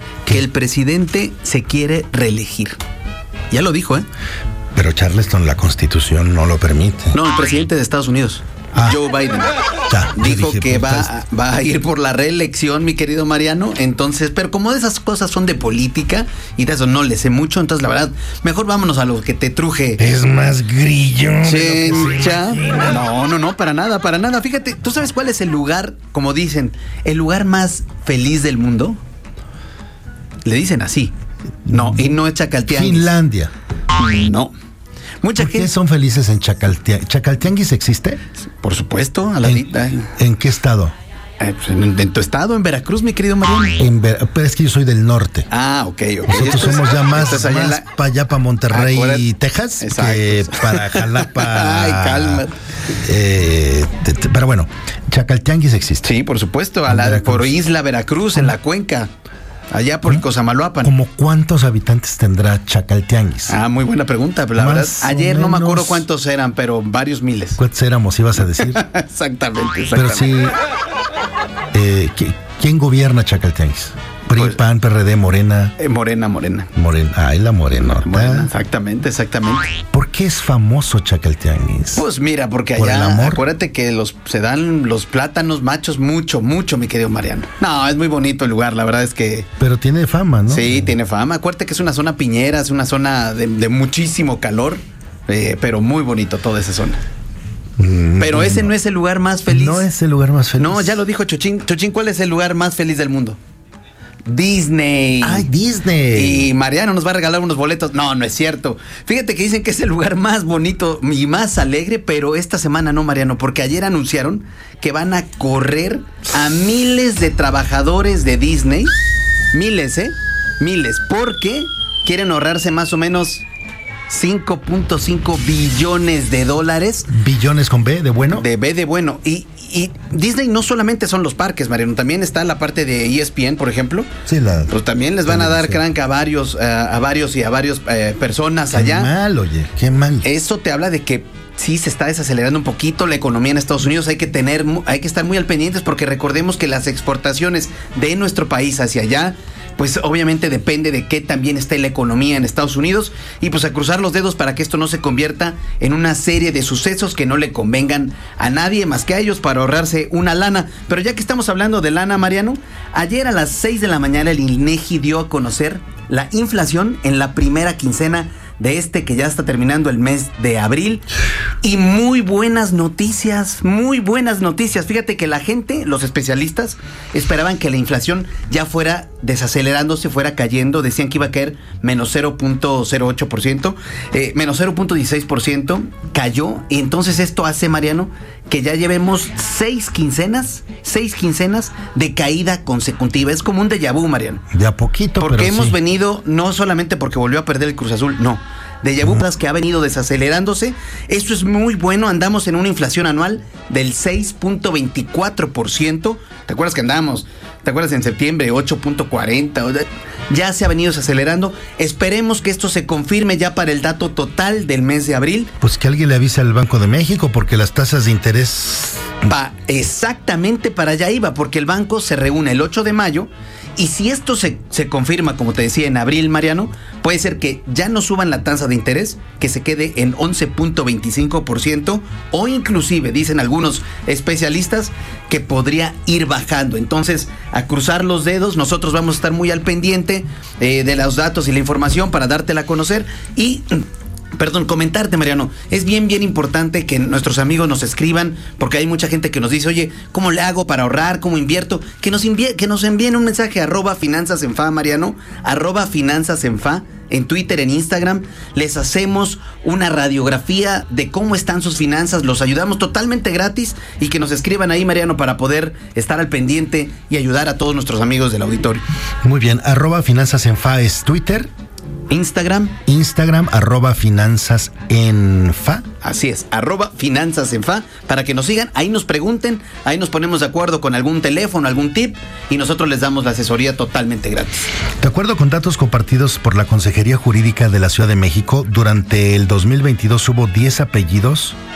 Que el presidente se quiere reelegir. Ya lo dijo, ¿eh? Pero Charleston, la constitución no lo permite. No, el presidente de Estados Unidos, Ah. Joe Biden. Ya, yo Dijo dije, que pues, va, estás- a- va a ir por la reelección, mi querido Mariano. Entonces, pero como esas cosas son de política y de eso no le sé mucho, entonces la verdad, mejor vámonos a lo que te truje. Es más grillo. de lo que se Chencha. imagina. No, no, no, para nada, para nada. Fíjate, ¿tú sabes cuál es el lugar, como dicen, el lugar más feliz del mundo? Le dicen así. No, y no es Chacaltianguis. Finlandia. No. Mucha ¿Por qué gente. son felices en Chacaltianguis? ¿Chacaltianguis existe? Por supuesto, a la ¿En, dita. eh. en qué estado? Eh, pues, En, en tu estado, en Veracruz, mi querido Mariano. En Ver- pero es que yo soy del norte. Ah, ok, ok. Nosotros Esto es- somos ya más, esto es allá en la- para allá, para Monterrey y Acuérdate. Texas, Exacto. que para Jalapa. Ay, calma. Eh, te- te- pero bueno, Chacaltianguis existe. Sí, por supuesto, a En la, Veracruz. por Isla Veracruz, en la cuenca. Allá por Cosamaloapan. ¿Cómo cuántos habitantes tendrá Chacaltianguis? Ah, muy buena pregunta. La Más verdad, o ayer no me acuerdo menos. cuántos eran, pero varios miles. ¿Cuántos éramos, ibas a decir? exactamente, pero exactamente. sí. eh, ¿qui- ¿Quién gobierna Chacaltianguis? PRI, Pues- PAN, PRD, Morena. Eh, morena, morena. Morena. Ay, la Morena. Morena, exactamente, exactamente. ¿Por qué es famoso Chacaltianguis? Pues mira, porque allá, Por el amor. acuérdate que los se dan los plátanos machos mucho, mucho, mi querido Mariano. No, es muy bonito el lugar, la verdad es que Pero tiene fama, ¿no? sí, tiene fama. Acuérdate que es una zona piñera, es una zona de, de muchísimo calor, eh, pero muy bonito toda esa zona. Mm, Pero ese no es el lugar más feliz. No es el lugar más feliz. No, ya lo dijo Chochín. Chochín, ¿cuál es el lugar más feliz del mundo? Disney. Ay, Disney. Y Mariano nos va a regalar unos boletos. No, no es cierto. Fíjate que dicen que es el lugar más bonito y más alegre, pero esta semana no, Mariano, porque ayer anunciaron que van a correr a miles de trabajadores de Disney. Miles, ¿eh? Miles. Porque quieren ahorrarse más o menos 5.5 billones de dólares Billones con B de bueno. de B de bueno. Y, y Disney no solamente son los parques, Mariano, también está la parte de E ESPN, por ejemplo. Sí, la- Pues también les van a dar televisión. crank a varios, eh, a varios y a varios eh, personas allá. Eh, Qué mal, oye, qué mal. Eso te habla de que sí se está desacelerando un poquito la economía en Estados Unidos. Hay que tener, mu- hay que estar muy al pendientes porque recordemos que las exportaciones de nuestro país hacia allá, pues obviamente depende de qué también esté la economía en Estados Unidos y pues a cruzar los dedos para que esto no se convierta en una serie de sucesos que no le convengan a nadie más que a ellos para ahorrarse una lana. Pero ya que estamos hablando de lana, Mariano, ayer a las 6 de la mañana el INEGI dio a conocer la inflación en la primera quincena de este que ya está terminando el mes de abril. Y muy buenas noticias, muy buenas noticias. Fíjate que la gente, los especialistas, esperaban que la inflación ya fuera desacelerándose, fuera cayendo. Decían que iba a caer menos 0.08%, eh, menos 0.16%, cayó. Y entonces esto hace, Mariano, que ya llevemos seis quincenas, seis quincenas de caída consecutiva. Es como un déjà vu, Mariano. De a poquito, Porque pero hemos sí. venido, no solamente porque volvió a perder el Cruz Azul, no. De Yabupas que ha venido desacelerándose. Esto es muy bueno. Andamos en una inflación anual del 6.24%. ¿Te acuerdas que andamos? ¿Te acuerdas en septiembre 8.40? O sea, Ya se ha venido desacelerando. Esperemos que esto se confirme ya para el dato total del mes de abril. Pues que alguien le avise al Banco de México porque las tasas de interés Pa- exactamente para allá iba, porque el banco se reúne el 8 de mayo y si esto se, se confirma, como te decía, en abril, Mariano, puede ser que ya no suban la tasa de interés, que se quede en 11.25% o inclusive, dicen algunos especialistas, que podría ir bajando. Entonces, a cruzar los dedos, nosotros vamos a estar muy al pendiente eh, de los datos y la información para dártela a conocer y Perdón, comentarte, Mariano. Es bien, bien importante que nuestros amigos nos escriban, porque hay mucha gente que nos dice, oye, ¿cómo le hago para ahorrar? ¿Cómo invierto? Que nos, envíe, que nos envíen un mensaje arroba finanzas en fa, Mariano, arroba finanzas en fa, en Twitter, en Instagram. Les hacemos una radiografía de cómo están sus finanzas, los ayudamos totalmente gratis y que nos escriban ahí, Mariano, para poder estar al pendiente y ayudar a todos nuestros amigos del auditorio. Muy bien, arroba finanzas en fa es Twitter Instagram. Instagram, arroba finanzas en fa. Así es, arroba finanzas en fa, para que nos sigan, ahí nos pregunten, ahí nos ponemos de acuerdo con algún teléfono, algún tip, y nosotros les damos la asesoría totalmente gratis. De acuerdo con datos compartidos por la Consejería Jurídica de la Ciudad de México, durante el 2022 hubo 10 apellidos